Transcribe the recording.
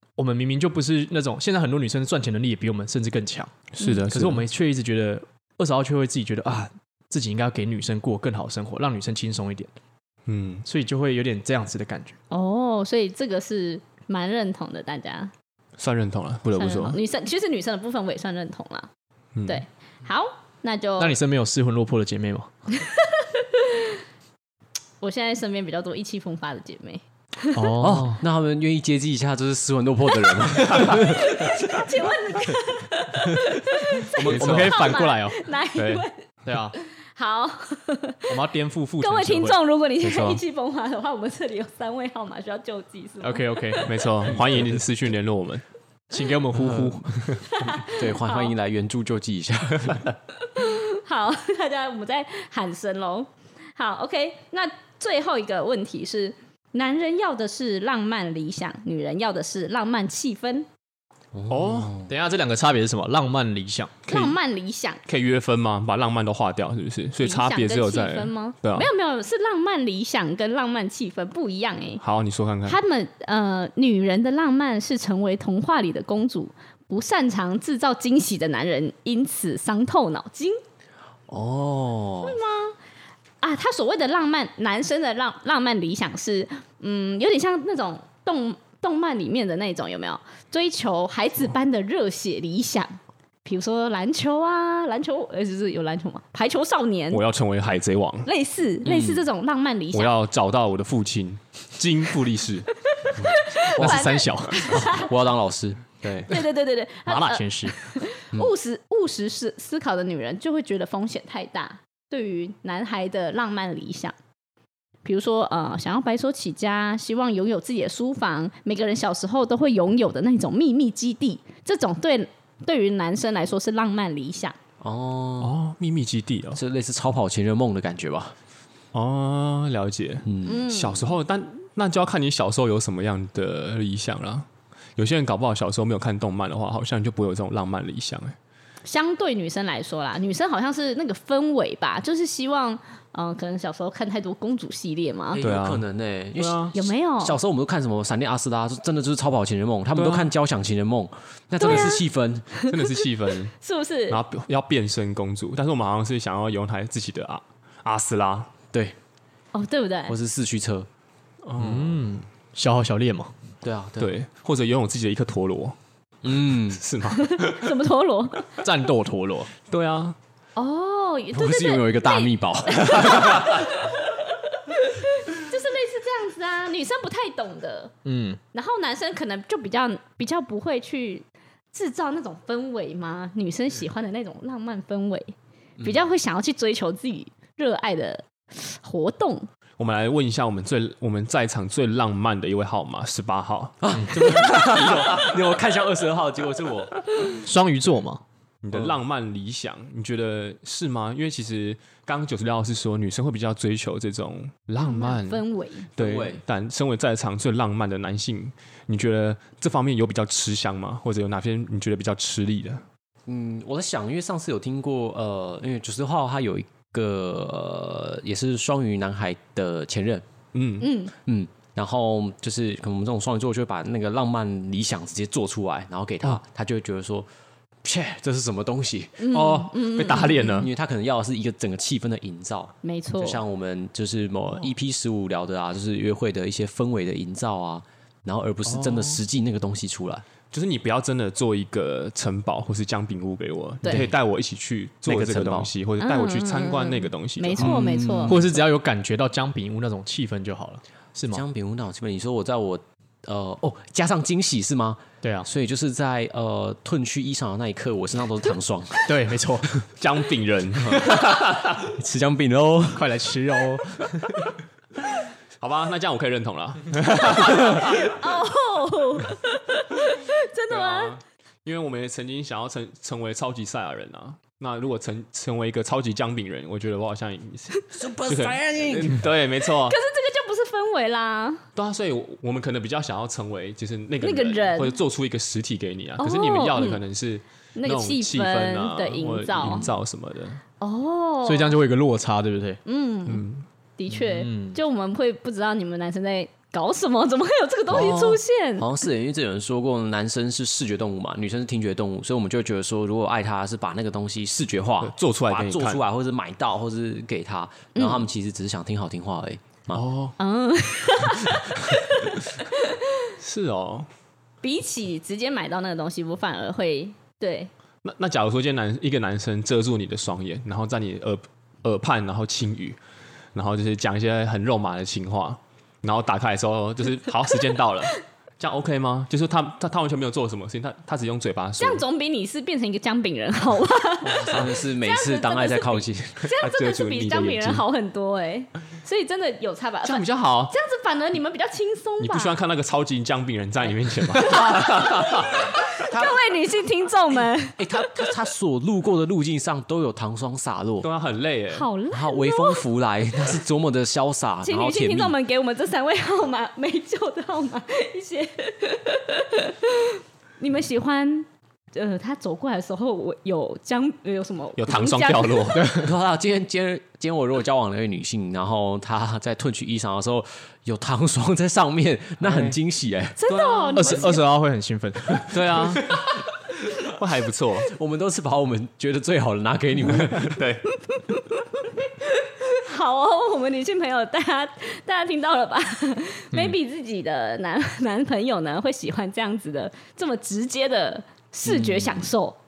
我们明明就不是那种，现在很多女生赚钱能力也比我们甚至更强，是嗯的，可是我们却一直觉得二十号却会自己觉得啊，自己应该要给女生过更好的生活，让女生轻松一点，嗯，所以就会有点这样子的感觉。哦，所以这个是蛮认同的，大家算认同了，不得算不认说同，女生其实女生的部分我也算认同啦。嗯对好，那就那你身边有失魂落魄的姐妹吗？我现在身边比较多意气风发的姐妹， 哦，那他们愿意接济一下就是失魂落魄的 人吗？ 请问 我没们我错们可以反过来哦，哪一对位？对啊，好，我们要颠覆父权各位社听会。众，如果你现在没错意气风发的话，我们这里有三位号码需要救济，是吗 OK OK，没错，欢迎您私讯联络我们。嗯请给我们呼呼。对，欢欢迎来援助救济一下。 好， 大家我们再喊声喽。好，OK，那最后一个问题是：男人要的是浪漫理想，女人要的是浪漫气氛。 哦，等一下，这两个差别是什么？浪漫 理想可以浪漫理想，可以约分吗？把浪漫都划掉，是不是？所以差别只有理在想跟气氛吗？对啊没。有没有，是浪漫理想跟浪漫气氛不一样哎、好，你说看看。他们呃，女人的浪漫是成为童话里的公主，不擅长制造惊喜的男人，因此伤透脑筋哦，啊。他所谓的浪漫，男生的浪浪漫理想是，嗯，有点像那种动动漫里面的那种，有没有？追求孩子般的热血理想，比如说篮球啊，篮球呃，就是有篮球吗？排球少年，我要成为海贼王，类似类似这种浪漫理想我。要找到我的父亲金富力 士。那是三小我要当老师。对，对对对对呃对，麻辣鲜师，务嗯实务实思思考的女人就会觉得风险太大，对于男孩的浪漫理想，比如说呃，想要白手起家，希望拥有自己的书房，每个人小时候都会拥有的那种秘密基地，这种对对于男生来说是浪漫理想。哦，哦，秘密基地哦。这类似超跑情人梦的感觉吧？哦，了解。嗯，小时候，但那就要看你小时候有什么样的理想啦。有些人搞不好小时候没有看动漫的话，好像就不会有这种浪漫理想哎。相对女生来说啦，女生好像是那个氛围吧，就是希望嗯、呃可能小时候看太多公主系列嘛，诶对啊有可能呢，因对为啊，有没有？哎小时候我们都看什么闪电阿斯拉，就真的就是超跑情人梦，他们都对啊看交响情人梦，那真的是气氛。真的是气氛。是不是？然后要变身公主，但是我们好像是想要有一台自己的阿阿斯拉。对，哦，对不对？或是四驱车。小好小烈嘛。对啊，啊，对，或者拥有自己的一颗陀螺，嗯， 是吗？什么陀螺？战斗陀螺， 对啊，哦，对不对是对拥，有一个大密宝。就是类似这样子啊，女生不太懂的，嗯，然后男生可能就比较比较不会去制造那种氛围嘛，女生喜欢的那种浪漫氛围，嗯比较会想要去追求自己热爱的活动。我们来问一下我们最我们在场最浪漫的一位号码十八号， 你我看向二十二号，结果是我。双鱼座嘛，你嗯的浪漫理想，你觉得是吗？因为其实刚刚九十六号是说女生会比较追求这种浪漫，氛围，氛对围。但身为在场最浪漫的男性，你觉得这方面有比较吃香吗？或者有哪些你觉得比较吃力的？ 嗯，我在想，因为上次有听过，呃，因为九十号他有一个、呃、也是双鱼男孩的前任，嗯，嗯，嗯，然后就是嗯可能我们这种双鱼座就会把那个浪漫理想直接做出来，然后给他，他就会觉得说。切，这是什么东西？哦，嗯被打脸了因。为他可能要的是一个整个气氛的营造，没错就，像我们就是某 EP 十五聊的啊，就是约会的一些氛围的营造啊，然后而不是真的实际那个东西出来，就是你不要真的做一个城堡或是姜饼屋给我，你对可以带我一起去那做个这城个堡嗯东西，或者带我去参观那个东西就好。没错，没错，嗯或者是只要有感觉到姜饼屋那种气氛就好了，是吗？姜饼屋那种气氛。你说我在我呃哦加上惊喜是吗？对啊，所以就是在呃褪去衣裳的那一刻，我身上都是糖 霜，对，没错，姜 饼人，吃姜饼喽。快来吃哦！好吧，那这样我可以认同了。哦， 真的对吗？啊，因为我们也曾经想要成成为超级赛亚人啊。那如果成成为一个超级姜饼人，我觉得我好像也是 Super 就可 Saiyan，嗯 对，没错可，是这个就不是氛围啦，对啊，所以我我们可能比较想要成为就是那个那个人或者做出一个实体给你啊。哦可是你们要的可能是那个种气气啊的或者营造营，造什么的。哦，所以这样就会有一个落差，对不对？的确，嗯就我们会不知道你们男生在搞什么，怎么会有这个东哦西出现？好像是耶，因为这有人说过，男生是视觉动物嘛，女生是听觉动物，所以我们就会觉得说，如果爱他是把那个东西视觉化哦对做出来把给它你做看出来，或者买到，或者是给他，然后他们其实只是想听好听话而已。哦，嗯， 是哦。比起直接买到那个东西，我反而会对那那假如说，今天男一个男生遮住你的双眼，然后在你耳耳畔，然后轻语，然后就是讲一些很肉麻的情话，然后打开的时候就是好，时间到了，这样 OK 吗？就是他他他完全没有做什么事情，他他只用嘴巴这说，样总比你是变成一个姜饼人好吧？真的是每次当爱在靠近，这样真的是遮住比你的姜饼眼人睛好很多哎、所以真的有差吧？这这样样比较好。啊子反而你们比较轻松你吧不？喜欢看那个超级姜饼人在你面前 吗？各位女性听众们， 哎、他他他所路过的路径上都有糖霜洒落，对啊，很累哎。好了。然后微风拂来，那是多么的潇洒，请然女后性甜听蜜众。们给我们这三位号码没救的号码一 些，你们喜欢？呃，他走过来的时候，我有姜，呃有什么有糖霜姜掉落，你说啊，今天今天今天我如果交往了一个女性，然后她在褪去衣裳的时候有糖霜在上面，那很惊喜哎、真的哦，你二们十二十号会很兴奋， 对啊，会还不错。我们都是把我们觉得最好的拿给你们。 对，好哦，我们女性朋友，大家大家听到了吧？maybe 自己的男男朋友呢，会喜欢这样子的这么直接的视觉享受、